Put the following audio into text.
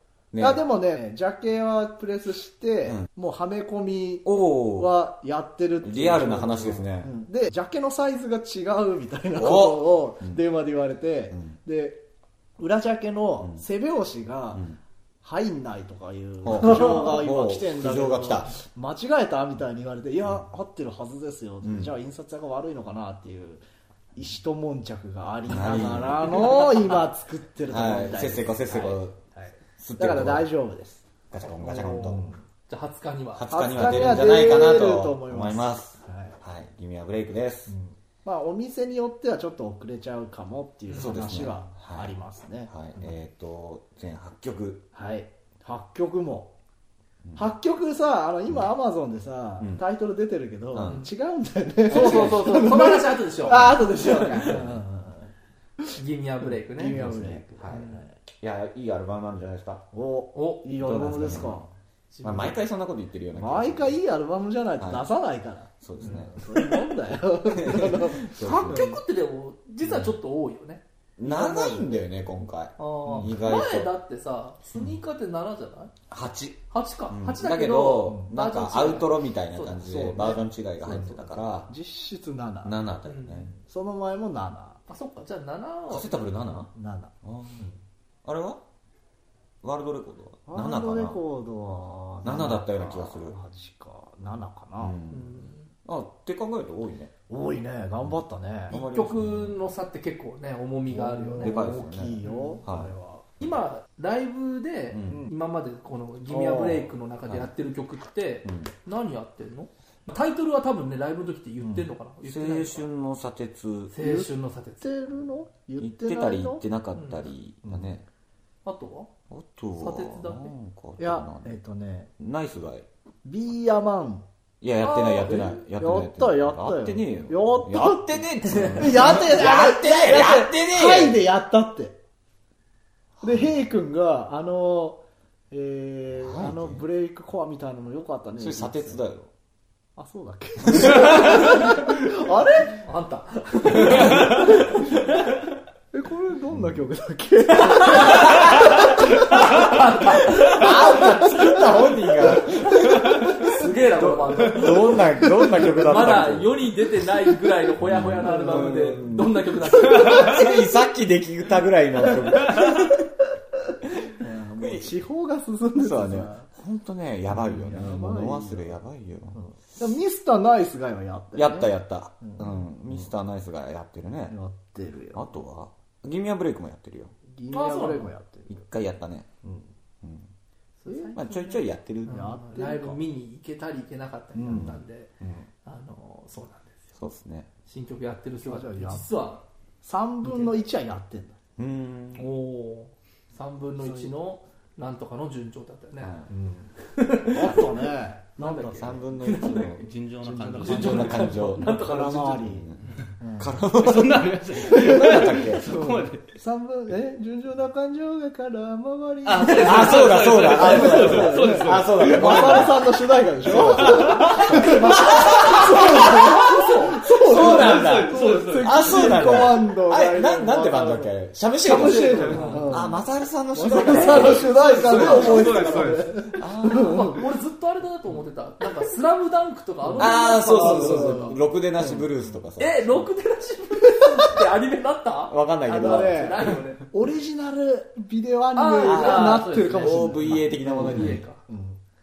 ねあでもね、ジャケはプレスして、うんもうはめ込みおおはやってるっていうリアルな話ですねう、んで、ジャケのサイズが違うみたいなことを電話で言われて、うんで、裏ジャケの背表紙がん入んないとかいうほう苦情が今来てんだけほう苦情がど来た、間違えたみたいに言われて、いや、合ってるはずですよ、んじゃあ印刷屋が悪いのかなっていう。石と悶着がありながらの今作ってるところみはたい、せっいですせこせっせこはい吸ってだるかとら大丈夫です。ガチャコンガチャコンとじゃあ20日には20日には出るんじゃないかなと思い20日には出ると思いまますすはい、君はブレイクです、まあ、お店によってはちょっと遅れちゃうかもっていうそうです話ねははいありますね。はいえっ、と全8曲はい。8曲も。8曲さ、あの、今 Amazon でさ、うんタイトル出てるけど、うん違うんだよね。そうそうそうそうその話後でしょあ、あとでしょうか。うんギミアブレイクねギミアブレイクはいいやいいアルバムなんじゃないですか、お、いいアルバムですか。まあ、毎回そんなこと言ってるような気が毎回いいアルバムじゃないと出さないから。そうですね、そういうもんだよ。そうそう8曲ってでも実はちょっと多いよね長いんだよね今回あー意外と前だってさスニーカーって7じゃない8 8かうん8だだけけどど、なんかアウトロみたいな感じそうだでねバージョン違いが入ってたから、実質7。 7だよね。その前も7。あそっかじゃあ7カはセタブル 7? 7。あれはワールドレコードワはールドレ7かコードは7だったような気がする8か、7かな。うな。んあ、って考えると多いね。多いね、頑張ったね。うん1曲の差って結構ね重みがあるよでねかいですよ大ねきいよ、これはいは。今ライブでうん今までこの「ギミアブレイク」の中でやってる曲ってうん何やってんのタイトルは多分ねライブの時って言ってんのかな言って青ないのか春の砂鉄。な青春の砂鉄言ってるの言言っっててなたいり言のってなかったりだね。あとあとは、砂鉄だねなんかあったかいやな、えっ、とね、ナイスガイ。ビーアマン。いや、やってない、やってない。やってない。やったよやったよやってねえやよ。ったってねえって言うのやってやってやってねえやってねえタイでやったって。で、ヘイ君が、あの、えーはいあのブレイクコアみたいなのもよかったね。それ砂鉄だよ。あ、そうだっけ あれは あんたえ、これどんな曲だっけ本人が。すげえなこのバンドどんな、どんな曲だったまだの世に出てないぐらいのほやほやのアルバムでうんどんな曲だっけ ついさっきできたぐらいの曲。もう地方が進んでそうたはねね。、ほんとね、やばいよね。やばいよ物忘れやばいよ。でもミスターナイスガイはやってる、ね。やったやった。うん。ミスターナイスがやってるね。やってるよ。あとはギミアブレイクもやってるよ。ギミアブレイクもやってる一。回やったね。まあちょいちょいやってる。やってるかライブ見に行けたり行けなかったりだったんで、あのそうなんですよそうですね。新曲やってる姿ってあじゃあや実は3分の1はやってんだ。うーん。おお3分の1のなんとかの順調だったよね、あったね。なんだっけ三分の一の尋常な感じ順調 な感情。なんとか空の順回り。そんなありましたっけ何だったっけそこまで三分、え順調な感情が空回 り。あ、そうだそうだ。あ、そうだそうですあ、そうだ。ごめマんサルさんの主題歌でしょそうなんだ。そうですそうですあ、そうなんコだ。マンドあれ、な、なんてバンドだっけあれシャムシェイド。シャムシェイドうんあ、マサルさんの主マサ題ルさんの歌。主題歌で思い出そうたでかすそらうねですまあ 俺ずっとあれだなと思ってたなんか「スラムダンクとかあの辺あー、そうそうそうなんそかう。ろくでなしブルースとかさ。えロックテラシブルースってアニメになったわかんないけあどの。ねないよねオリジナルビデオアニメになってるかもしれない。 OVA 的なものに OVA か。